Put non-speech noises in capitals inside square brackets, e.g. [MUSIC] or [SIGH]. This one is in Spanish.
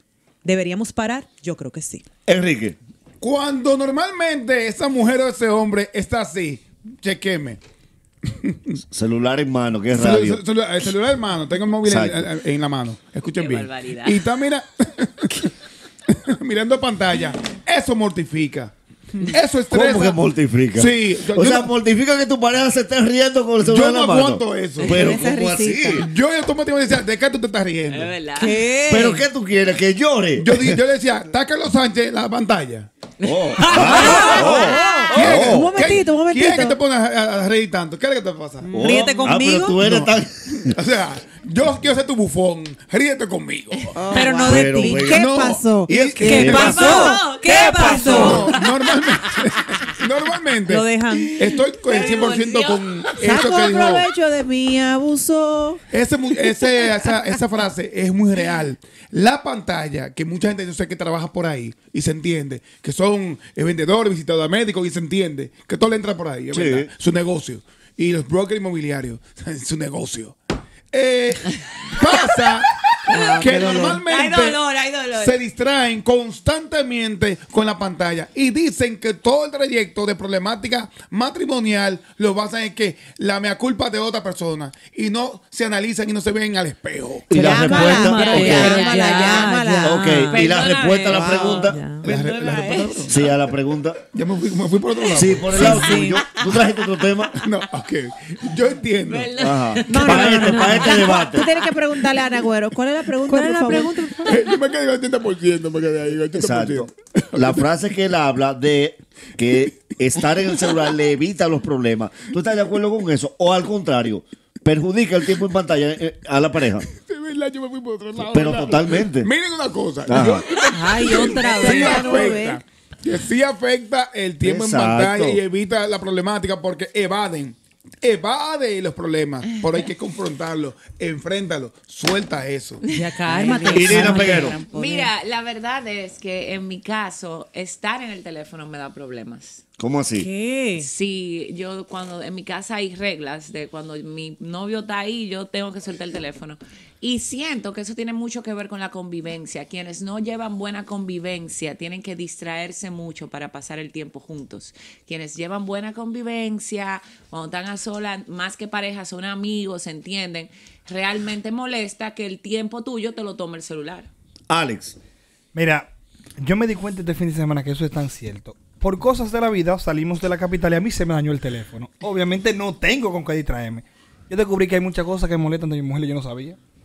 ¿deberíamos parar? Yo creo que sí. Enrique. Cuando normalmente esa mujer o ese hombre está así, chequeme. Celular en mano, que es radio. celu- celu- el celular en mano, tengo el móvil en, en- en la mano. Escuchen Qué bien. barbaridad. Y está mira, [LAUGHS] mirando pantalla. Eso mortifica. Eso estresa. ¿Cómo que mortifica? Sí. yo- o yo sea, no- mortifica que tu pareja se esté riendo con el celular Yo en no la mano. aguanto eso. Pero, ¿cómo así? Yo automáticamente decía, ¿de qué tú te estás riendo? verdad. ¿Qué? ¿Pero qué tú quieres? ¿Que llore? Yo, yo le decía, está Carlos Sánchez en la pantalla. Oh. [LAUGHS] Ah, ¿Quién- oh. Un momentito, un ¿Quién es que momentito. te pone a, a reír tanto? ¿Qué es lo que te pasa? Oh. Ríete Ah, conmigo. pero tú eres No. tan... [LAUGHS] O sea, yo quiero ser tu bufón. Ríete conmigo. Pero no de Pero, ti. ¿Qué No. pasó? ¿Y el ¿Qué, qué pasó? ¿Qué pasó? No, normalmente, normalmente Lo dejan. estoy con el 100% con eso que dijo. provecho de mi abuso. Ese mu- ese- esa, esa frase es muy real. La pantalla, que mucha gente yo sé que trabaja por ahí y se entiende, que son vendedores, visitadores médicos y se entiende, que todo le entra por ahí, es Sí. verdad, su negocio. Y los brokers inmobiliarios, [LAUGHS] su negocio. Eh, pasa que normalmente Hay dolor, hay dolor. se distraen constantemente con la pantalla y dicen que todo el trayecto de problemática matrimonial lo basan en que la mea culpa de otra persona y no se analizan y no se ven al espejo. Y la Llámala, respuesta... Ya, ya. Ok, y la Perdóname. respuesta a la Wow. pregunta... Ya. La re- la respuesta- Sí, a la pregunta... ya me fui, me fui por otro lado. Sí, por el lado tuyo. ¿Tú trajiste otro tema? [LAUGHS] No, ok. Yo entiendo. Ajá. No, no, para no, este, no, para no. este debate. Tú tienes que preguntarle a Ana Güero. ¿Cuál es la pregunta? ¿Cuál es por la favor? pregunta? [LAUGHS] Eh, Yo me quedé en el 80%, me quedé ahí. el 80%. Exacto. [LAUGHS] La frase que él habla de que estar en el celular le evita los problemas. ¿Tú estás de acuerdo con eso? O al contrario, perjudica el tiempo en pantalla eh, a la pareja. Verdad, yo me fui por otro lado. Pero ¿verdad? totalmente. Miren una cosa. Yo- Ay, otra [LAUGHS] sí vez. afecta. Que sí afecta el tiempo Exacto. en pantalla y evita la problemática porque evaden. Evade los problemas. Pero hay que confrontarlo. Enfréntalo. Suelta eso. Ya cálmate. Irina cálmate. Peguero. Mira, la verdad es que en mi caso, estar en el teléfono me da problemas. ¿Cómo así? ¿Qué? Sí, yo cuando en mi casa hay reglas de cuando mi novio está ahí, yo tengo que soltar el teléfono. Y siento que eso tiene mucho que ver con la convivencia. Quienes no llevan buena convivencia tienen que distraerse mucho para pasar el tiempo juntos. Quienes llevan buena convivencia, cuando están a solas, más que pareja, son amigos, se entienden, realmente molesta que el tiempo tuyo te lo tome el celular. Alex. Mira, yo me di cuenta este fin de semana que eso es tan cierto. Por cosas de la vida salimos de la capital y a mí se me dañó el teléfono. Obviamente no tengo con qué distraerme. Yo descubrí que hay muchas cosas que me molestan de mi mujer y yo no sabía.